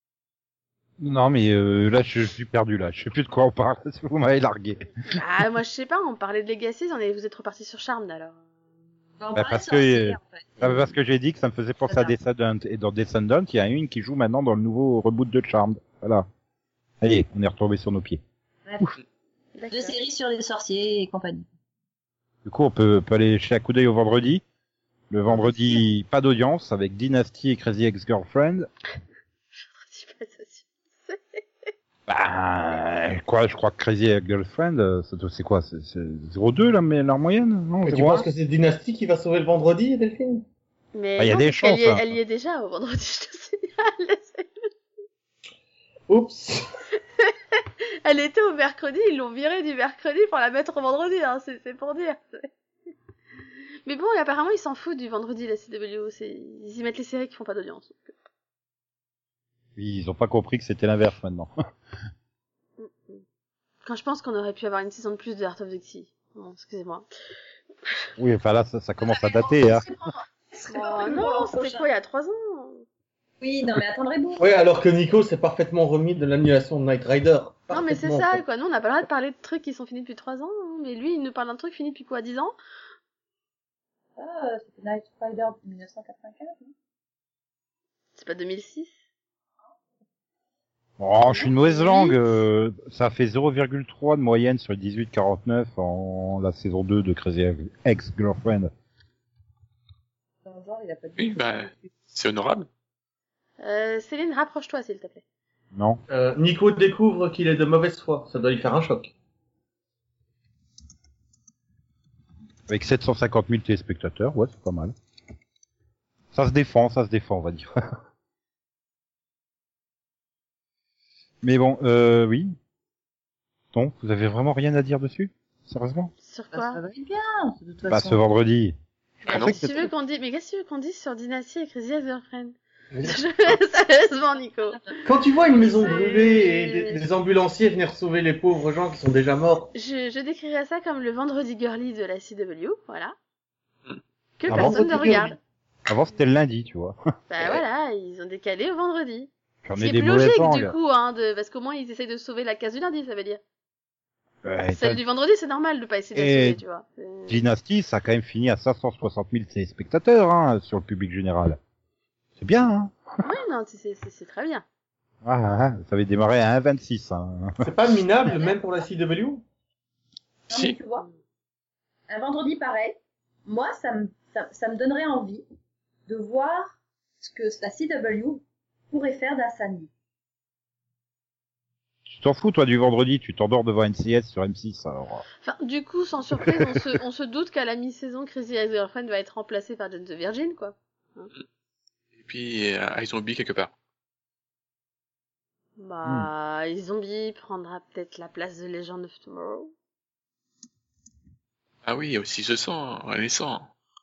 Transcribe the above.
non Non, mais euh, là, je, je suis perdu, là. Je sais plus de quoi on parle. Vous m'avez largué. Ah, moi, je sais pas, on parlait de Legacy, on est... vous êtes reparti sur Charmed, alors. Bah, on Bah, parlait parce de que, sorciers, euh, en fait. Ah, parce que j'ai dit que ça me faisait penser à Descendant. Et dans Descendant, il y a une qui joue maintenant dans le nouveau reboot de Charmed. Voilà. Allez, on est retombé sur nos pieds. Deux séries sur les sorciers et compagnie. Du coup, on peut, peut aller jeter un coup d'œil au vendredi. Le vendredi, pas d'audience avec Dynasty et Crazy Ex-Girlfriend. Je pas ça sûr. Bah, quoi, je crois que Crazy Ex-Girlfriend, euh, c'est c'est quoi C'est c'est 0,2 la, mais leur moyenne Non, Et tu 0,1? penses que c'est Dynasty qui va sauver le vendredi, Delphine Mais Bah, y a non, des parce qu'elle chances, y est- hein. Elle y est déjà au vendredi, je te signale. Oups Elle était au mercredi, ils l'ont virée du mercredi pour la mettre au vendredi, hein, c'est c'est pour dire. Mais bon, apparemment, ils s'en foutent du vendredi, la CW. c'est- Ils y mettent les séries qui font pas d'audience. Oui, ils ont pas compris que c'était l'inverse maintenant. Quand je pense qu'on aurait pu avoir une saison de plus de Heart of the Sea. Bon, excusez-moi. oui, enfin là, ça, ça commence à dater. Hein. C'est pas Oh, plus non, pour l'an c'était prochain. quoi, il y a trois ans Oui, non, mais attendrez-vous. Ouais, alors que Nico s'est parfaitement remis de l'annulation de Knight Rider. Non, mais c'est Parfaitement, ça, quoi. quoi. Nous, on n'a pas le droit de parler de trucs qui sont finis depuis trois ans. hein. Mais lui, il nous parle d'un truc fini depuis quoi, dix ans pas, euh, c'était Night Spider de 1995, non C'est pas 2006 Oh, je suis une mauvaise langue. euh, ça fait 0,3 de moyenne sur 18-49 en la saison 2 de Crazy Ex-Girlfriend. Dans le genre, il a pas de Oui, bah, c'est honorable. Euh, Céline, rapproche-toi, s'il te plaît. Non. Euh, Nico découvre qu'il est de mauvaise foi. Ça doit lui faire un choc. Avec 750 000 téléspectateurs, ouais, c'est pas mal. Ça se défend, ça se défend, on va dire. Mais bon, euh, oui. Donc, vous avez vraiment rien à dire dessus Sérieusement Sur quoi bien, de toute Bah, ce vendredi. Bah, Ah non, qu'est-ce que tu veux qu'on dise Mais qu'est-ce que tu veux qu'on dise sur Dynasty et Crazy as Girlfriend Sérieusement, Nico. Quand tu vois une maison brûlée et des, des ambulanciers venir sauver les pauvres gens qui sont déjà morts. Je, je décrirais ça comme le vendredi girly de la CW, voilà. Que Ah, personne vendredi ne Eh regarde. Avant, c'était le lundi, tu vois. Bah voilà, ils ont décalé au vendredi. J'en C'est ai des plus mauvaises logique du langues. coup, hein, de... parce qu'au moins ils essayent de sauver la case du lundi, ça veut dire. Ouais, Celle du vendredi, c'est normal de pas essayer de la Et- sauver, tu vois. Euh, Dynasty, ça a quand même fini à 560 000 téléspectateurs hein, sur le public général. C'est bien, hein Ouais, non, c'est- c'est c'est- c'est très bien. Ah, ah, ah, ça avait démarré à 1,26. Hein. C'est pas minable, même pour la CW. Non, mais tu vois, un vendredi pareil, moi, ça me, ça, ça me donnerait envie de voir ce que la CW pourrait faire d'un samedi. Tu t'en fous, toi, du vendredi, tu t'endors devant NCS sur M6, alors. Enfin, du coup, sans surprise, on se, on se doute qu'à la mi-saison, Crazy as Girlfriend va être remplacée par John the Virgin, quoi. Et puis, euh, iZombie quelque part. Hmm. Bah, les zombies prendra peut-être la place de Legend of Tomorrow. Ah oui, aussi je sens, on hein, les sent.